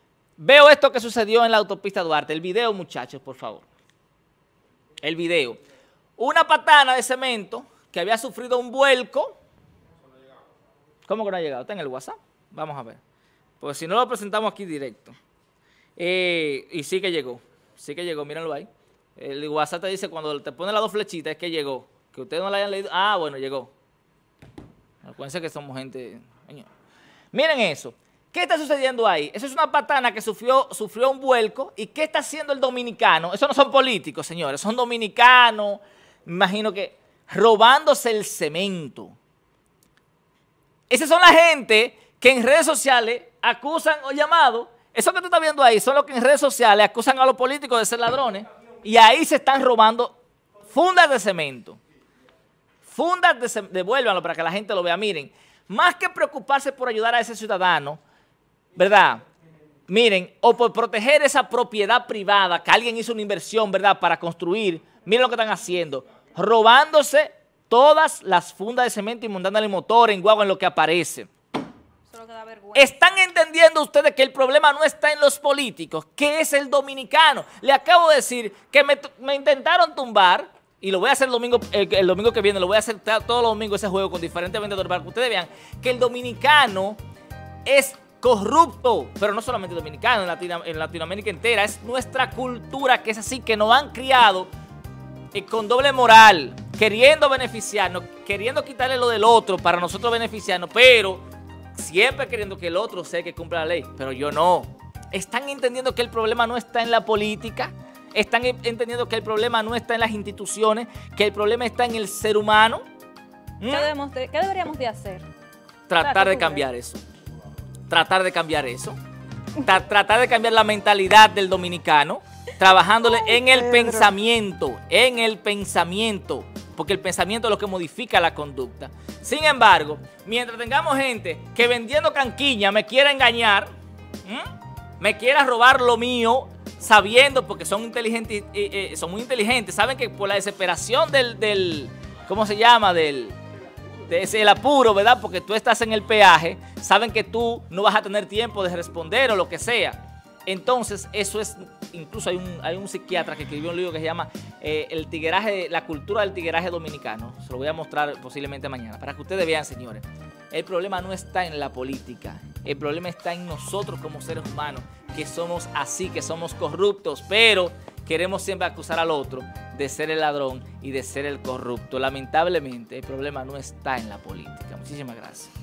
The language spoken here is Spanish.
Veo esto que sucedió en la autopista Duarte. El video, muchachos, por favor. El video. Una patana de cemento que había sufrido un vuelco. ¿Cómo que no ha llegado? ¿Está en el WhatsApp? Vamos a ver. Porque si no lo presentamos aquí directo. Eh, y sí que llegó, sí que llegó, mírenlo ahí. El WhatsApp te dice cuando te pone las dos flechitas es que llegó. Que ustedes no la hayan leído. Ah, bueno, llegó. Acuérdense que somos gente... Miren eso. ¿Qué está sucediendo ahí? Eso es una patana que sufrió, sufrió un vuelco. ¿Y qué está haciendo el dominicano? Eso no son políticos, señores. Son dominicanos. Me imagino que robándose el cemento. Esas son la gente que en redes sociales acusan o llamado eso que tú estás viendo ahí son los que en redes sociales acusan a los políticos de ser ladrones y ahí se están robando fundas de cemento. Fundas devuélvanlo para que la gente lo vea. Miren, más que preocuparse por ayudar a ese ciudadano, ¿verdad? Miren, o por proteger esa propiedad privada que alguien hizo una inversión, ¿verdad? Para construir. Miren lo que están haciendo. Robándose todas las fundas de cemento y montándole motor en guagua en lo que aparece. ¿Están entendiendo ustedes que el problema no está en los políticos, que es el dominicano? Le acabo de decir que me, intentaron tumbar, y lo voy a hacer el domingo, el, domingo que viene, lo voy a hacer todos los domingos ese juego con diferentes vendedores para que ustedes vean que el dominicano es corrupto, pero no solamente dominicano, en, Latinoamérica entera, es nuestra cultura que es así, que nos han criado eh, con doble moral, queriendo beneficiarnos, queriendo quitarle lo del otro para nosotros beneficiarnos, pero siempre queriendo que el otro sea que cumpla la ley, pero yo no. ¿Están entendiendo que el problema no está en la política? ¿Están entendiendo que el problema no está en las instituciones? ¿Que el problema está en el ser humano? ¿Mm? ¿Qué, deberíamos de hacer? Tratar de cambiar eso. Tratar de cambiar eso. tratar de cambiar la mentalidad del dominicano, trabajándole en el pensamiento, en el pensamiento porque el pensamiento es lo que modifica la conducta. Sin embargo, mientras tengamos gente que vendiendo canquiña me quiera engañar, me quiera robar lo mío, sabiendo, porque son inteligentes, eh, son muy inteligentes, saben que por la desesperación del, ¿cómo se llama? Del, es el apuro, ¿verdad? Porque tú estás en el peaje, saben que tú no vas a tener tiempo de responder o lo que sea. Entonces, eso es, incluso hay un, hay un psiquiatra que escribió un libro que se llama eh, El tigueraje, la cultura del tigueraje dominicano. Se lo voy a mostrar posiblemente mañana, para que ustedes vean, señores. El problema no está en la política, el problema está en nosotros como seres humanos, que somos así, que somos corruptos, pero queremos siempre acusar al otro de ser el ladrón y de ser el corrupto. Lamentablemente, el problema no está en la política. Muchísimas gracias.